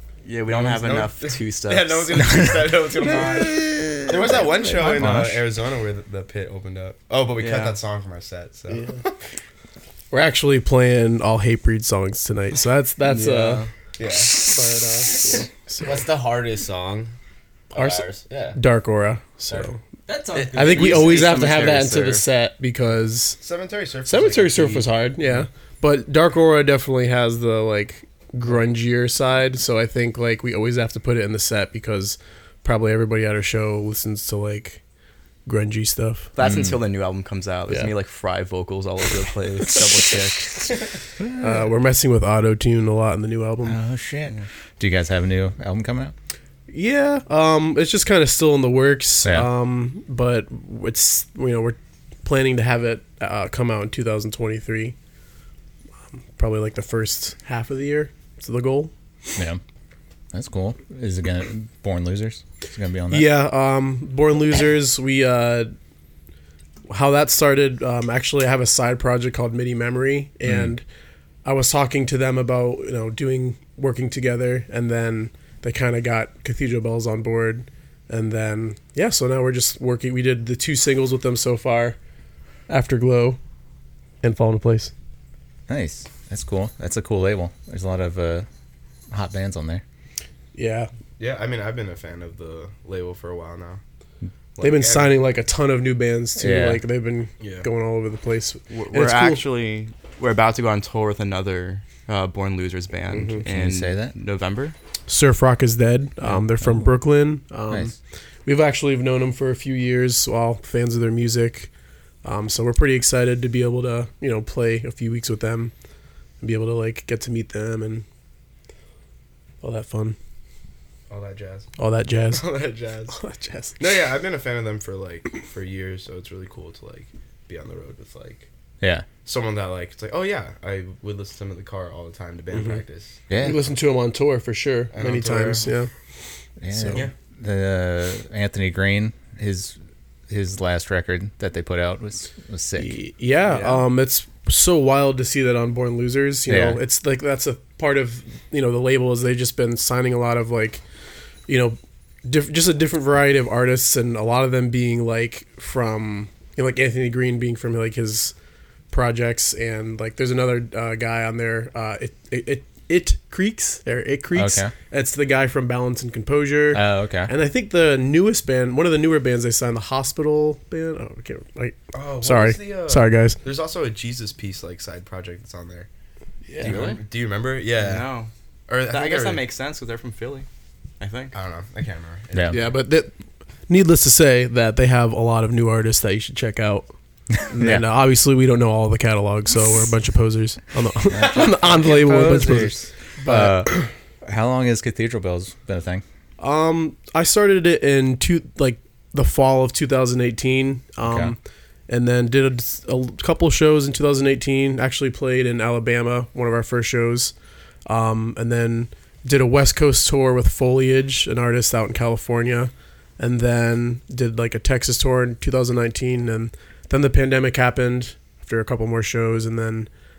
Yeah, we don't No have one's- no- enough two steps. yeah. No one's gonna do that. No one's gonna mind. There was that one show in uh, Mosh. Arizona where the, the pit opened up. Oh, but we cut Yeah. that song from our set. So We're actually playing all Hatebreed songs tonight, so that's that's uh, yeah. uh, but, What's the hardest song? uh, our s- Yeah. Dark Aura. So That's I think we always have to have Cemetery that into the Surf. set because Cemetery Surf. was, Cemetery like, Surf the- was hard. Yeah, but Dark Aura definitely has the like grungier side. So I think like we always have to put it in the set because probably everybody at our show listens to like grungy stuff. That's until the new album comes out. There's Yeah. gonna be like fry vocals all over the place. Double check. Uh, we're messing with auto tune a lot in the new album. oh shit. Do you guys have a new album coming out? yeah, um, it's just kind of still in the works. Yeah. Um, but it's you know we're planning to have it uh, come out in 2023, um, probably like the first half of the year. Is the goal? Yeah. That's cool. Is it gonna Born Losers? It's gonna be on that. Yeah. Um, Born Losers. We uh, how that started. Um, actually, I have a side project called MIDI Memory, and I was talking to them about you know doing working together, and then they kind of got Cathedral Bells on board, and then yeah, so now we're just working. We did the two singles with them so far, Afterglow, and Fall into Place. Nice. That's cool. That's a cool label. There's a lot of uh, hot bands on there. Yeah, Yeah. I mean, I've been a fan of the label for a while now. they've been Like, signing like a ton of new bands too. Yeah. Like they've been Yeah. going all over the place. We're, And we're it's cool. actually we're about to go on tour with another uh, Born Losers band in Can you say that? November. Surf Rock is dead. Um, they're from Brooklyn. Um, Nice. We've actually known them for a few years. So all fans of their music. Um, so we're pretty excited to be able to you know play a few weeks with them, and be able to like get to meet them and all that fun. all that jazz. all that jazz. All that jazz. all that jazz. No, yeah, I've been a fan of them for like for years, so it's really cool to like be on the road with like Yeah. someone that like it's like oh yeah, I would listen to them in the car all the time to band practice. Yeah. You listen to him on tour for sure, And many on tour. times. Yeah. Yeah. So- Yeah. The uh, Anthony Green, his his last record that they put out was was sick. Y- Yeah, Yeah. Um, it's so wild to see that on Born Losers. You know, Yeah. it's like that's a part of you know the label is they've just been signing a lot of like, you know, diff- just a different variety of artists, and a lot of them being like from you know, like Anthony Green being from like his projects, and like there's another uh, guy on there. Uh, it it. it it creaks or it creaks. Okay. That's the guy from Balance and Composure. Oh, okay. And I think the newest band, one of the newer bands they signed, the Hospital band. Oh, I can't. I, Oh, what sorry, was the, uh, sorry guys. There's also a Jesus piece like side project that's on there. Yeah. Do you, remember- do you remember? Yeah. No. Or I, That- think I guess that re- makes sense because they're from Philly. I think. I don't know. I can't remember. Yeah. Yeah, but that, needless to say that they have a lot of new artists that you should check out. And then, uh, obviously we don't know all the catalog, so we're a bunch of posers on the on the, on the label. We're a bunch of posers. Uh, how long has Cathedral Bells been a thing? Um, I started it in two like the fall of 2018. Um, Okay. and then did a, a couple shows in 2018. Actually played in Alabama, one of our first shows. Um, and then did a West Coast tour with Foliage, an artist out in California. And then did like a Texas tour in 2019. And then the pandemic happened after a couple more shows. And then